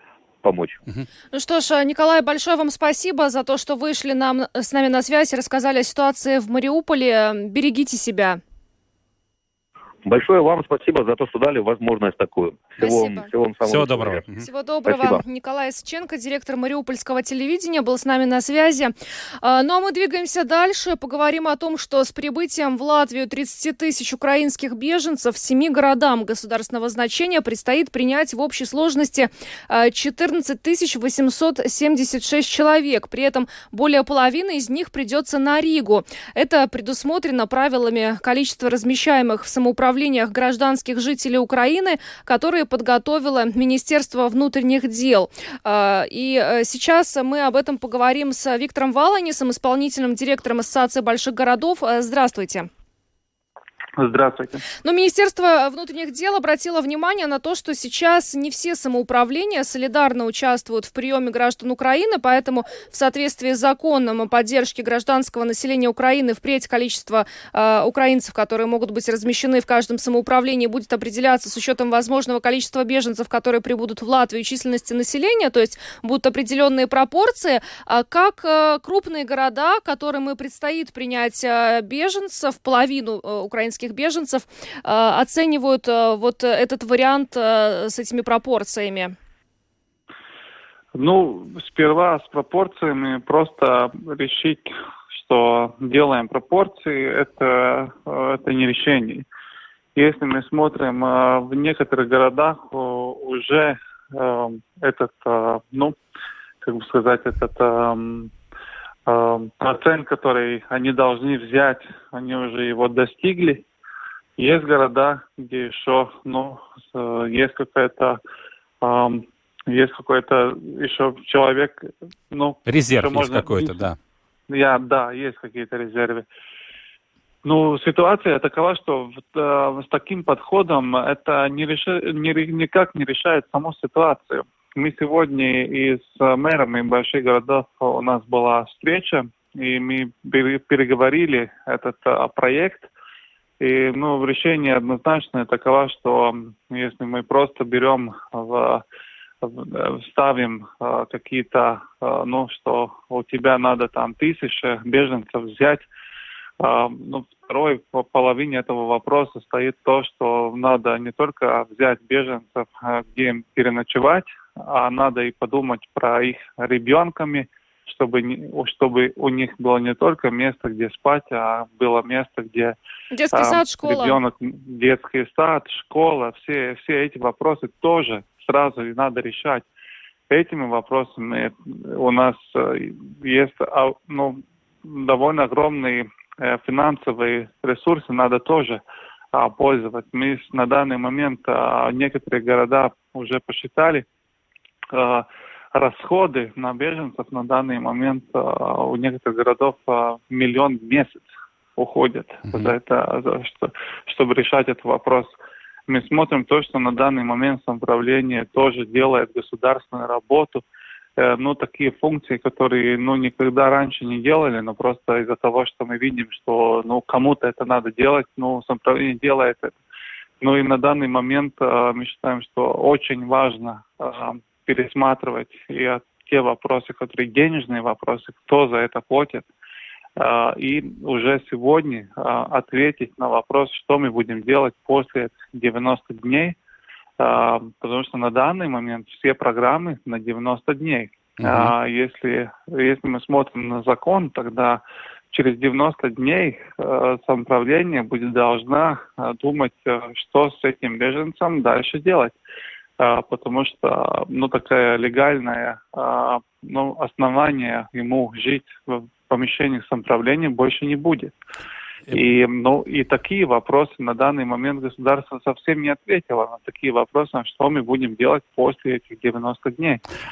помочь. Ну что ж, Николай, большое вам спасибо за то, что вышли нам, с нами на связь и рассказали о ситуации в Мариуполе. Берегите себя. Большое вам спасибо за то, что дали возможность такую. Всего, спасибо. всего вам самого Всего доброго. Всего доброго. Спасибо. Николай Сыченко, директор Мариупольского телевидения, был с нами на связи. А, ну а мы двигаемся дальше. Поговорим о том, что с прибытием в Латвию 30 тысяч украинских беженцев в семи городам государственного значения предстоит принять в общей сложности 14 а, 876 человек. При этом более половины из них придется на Ригу. Это предусмотрено правилами количества размещаемых в самоуправлениях гражданских жителей Украины, которые подготовило Министерство внутренних дел. А, и э, сейчас мы об этом поговорим с Виктором Валанисом, исполнительным директором Ассоциации больших городов. Э, здравствуйте. Здравствуйте. Но Министерство внутренних дел обратило внимание на то, что сейчас не все самоуправления солидарно участвуют в приеме граждан Украины, поэтому в соответствии с законом о поддержке гражданского населения Украины впредь количество э, украинцев, которые могут быть размещены в каждом самоуправлении, будет определяться с учетом возможного количества беженцев, которые прибудут в Латвию, численности населения, то есть будут определенные пропорции. А как э, крупные города, которым и предстоит принять э, беженцев, половину э, украинских украинских беженцев э, оценивают э, вот этот вариант э, с этими пропорциями? Ну, сперва с пропорциями просто решить, что делаем пропорции, это, это не решение. Если мы смотрим в некоторых городах уже этот, ну, как бы сказать, этот процент, который они должны взять, они уже его достигли. Есть города, где еще, ну, есть какая-то, эм, есть какой-то еще человек, ну... Резерв есть какой-то, да. Я, да, есть какие-то резервы. Ну, ситуация такова, что э, с таким подходом это не реши, не, никак не решает саму ситуацию. Мы сегодня и с мэрами больших городов у нас была встреча, и мы переговорили этот а, проект – и ну, решение однозначное таково, что если мы просто берем в ставим э, какие-то, э, ну, что у тебя надо там тысяча беженцев взять, э, ну, второй по половине этого вопроса стоит то, что надо не только взять беженцев, где им переночевать, а надо и подумать про их ребенками, чтобы, чтобы у них было не только место, где спать, а было место, где детский а, сад, школа. ребенок, детский сад, школа, все, все эти вопросы тоже сразу и надо решать. Этими вопросами у нас э, есть а, ну, довольно огромные э, финансовые ресурсы, надо тоже а, пользовать. Мы на данный момент а, некоторые города уже посчитали, расходы на беженцев на данный момент а, у некоторых городов а, миллион в месяц уходит mm-hmm. за это, за, что, чтобы решать этот вопрос. Мы смотрим то, что на данный момент самоуправление тоже делает государственную работу, э, ну, такие функции, которые, ну, никогда раньше не делали, но просто из-за того, что мы видим, что, ну, кому-то это надо делать, ну, самоуправление делает это. Ну, и на данный момент э, мы считаем, что очень важно э, пересматривать и те вопросы, которые денежные вопросы, кто за это платит, а, и уже сегодня а, ответить на вопрос, что мы будем делать после этих 90 дней, а, потому что на данный момент все программы на 90 дней. Uh-huh. Если, если мы смотрим на закон, тогда через 90 дней э, самоуправление будет должна э, думать, э, что с этим беженцем дальше делать. Э, потому что ну, такая легальная э, ну, основание ему жить в помещениях самоуправления больше не будет. И, ну, и такие вопросы на данный момент государство совсем не ответило на такие вопросы, что мы будем делать после этих 90 дней.